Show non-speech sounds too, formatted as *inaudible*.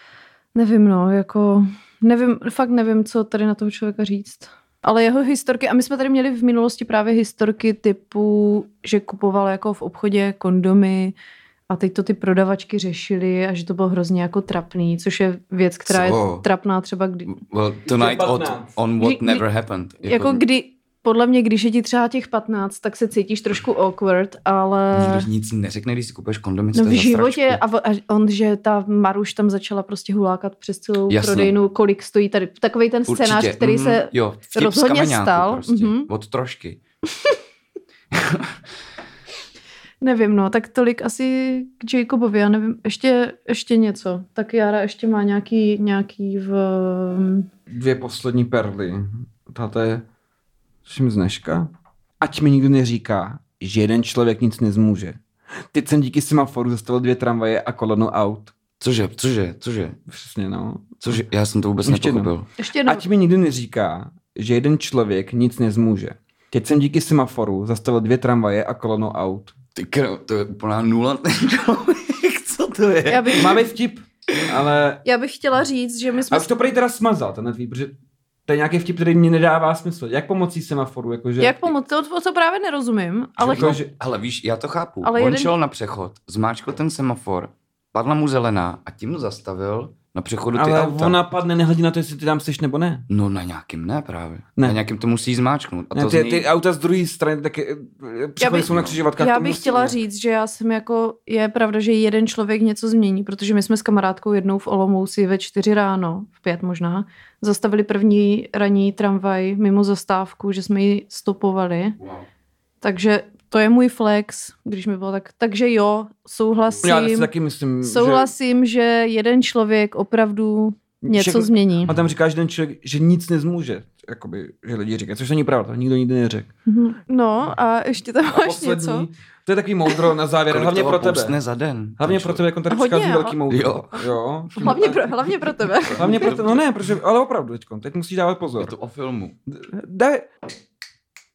nevím, no, jako nevím, fakt nevím, co tady na toho člověka říct. Ale jeho historky, a my jsme tady měli v minulosti právě historky typu, že kupoval jako v obchodě kondomy a teď to ty prodavačky řešily a že to bylo hrozně jako trapný, což je věc, která Co? je trapná třeba kdy, Well, tonight od, 15. on what Kdy- never happened. jako kdy, podle mě, když je ti třeba těch 15, tak se cítíš trošku awkward, ale... Nikdo nic neřekne, když si kupuješ kondomy, No to v je za životě sračku. a, v- a on, že ta Maruš tam začala prostě hulákat přes celou Jasně. prodejnu, kolik stojí tady. Takový ten scénář, Určitě, který mhm, se... jo, vtip z rozhodně kameňáku stal, Prostě, mhm. Od trošky. Nevím, no, tak tolik asi k Jacobovi, já nevím, ještě, ještě něco. Tak Jara ještě má nějaký, nějaký v... dvě poslední perly. Tato je všim z dneška. Ať mi nikdo neříká, že jeden člověk nic nezmůže. Teď jsem díky semaforu zastavil dvě tramvaje a kolonu aut. Cože, cože, cože, Přesně, no. cože, já jsem to vůbec Ještě jednou. nepochopil. Ještě jednou, Ať mi nikdo neříká, že jeden člověk nic nezmůže. Teď jsem díky semaforu zastavil dvě tramvaje a kolonu aut. Ty kro, to je úplná nula *laughs* ten člověk, co to je? já, bych, Máme vtip, ale... já bych chtěla říct, že my A jsme... už to prý teda smazal, ten tvý, protože to je nějaký vtip, který mi nedává smysl. Jak pomocí semaforu, jakože... Jak pomoct? To, to, to právě nerozumím, ale... Jako, No, že- ale víš, já to chápu. Ale Ale On jeden- šel na přechod, zmáčkl ten semafor, padla mu zelená a tím zastavil na přechodu ty Ale auta. ona padne, nehledí na to, jestli ty tam seš nebo ne. No na nějakým ne právě. Ne. Ne. Na nějakým to musí zmáčknout. A Ne, to ty, zní... ty auta z druhé strany taky Já přechody bych- jsou na křižovatkách. Já to vlastně bych musí, chtěla ne? říct, že já jsem jako, je pravda, že jeden člověk něco změní, protože my jsme s kamarádkou jednou v Olomouci ve čtyři ráno, v pět možná, zastavili první ranní tramvaj mimo zastávku, že jsme ji stopovali, Wow. takže to je můj flex, když mi bylo tak, takže jo, No, Já si souhlasím, taky myslím, souhlasím, že... jeden člověk opravdu že něco všechno- změní. A tam říká, že ten člověk, že nic nezmůže, jakoby, že lidi říkají, což není pravda, nikdo nikdy neřekl. Mhm. No a ještě tam A máš něco? to je takový moudro na závěr, Kolik hlavně toho pro tebe. pousne za den. Hlavně ten pro člověk? tebe, jak on tady Hodně, přichází ale- velký moudro. Jo. jo. Hlavně pro, hlavně pro tebe. *laughs* Hlavně pro tebe, no ne, protože, ale opravdu teďkon, teď musíš dávat pozor. Je to o filmu. Daj...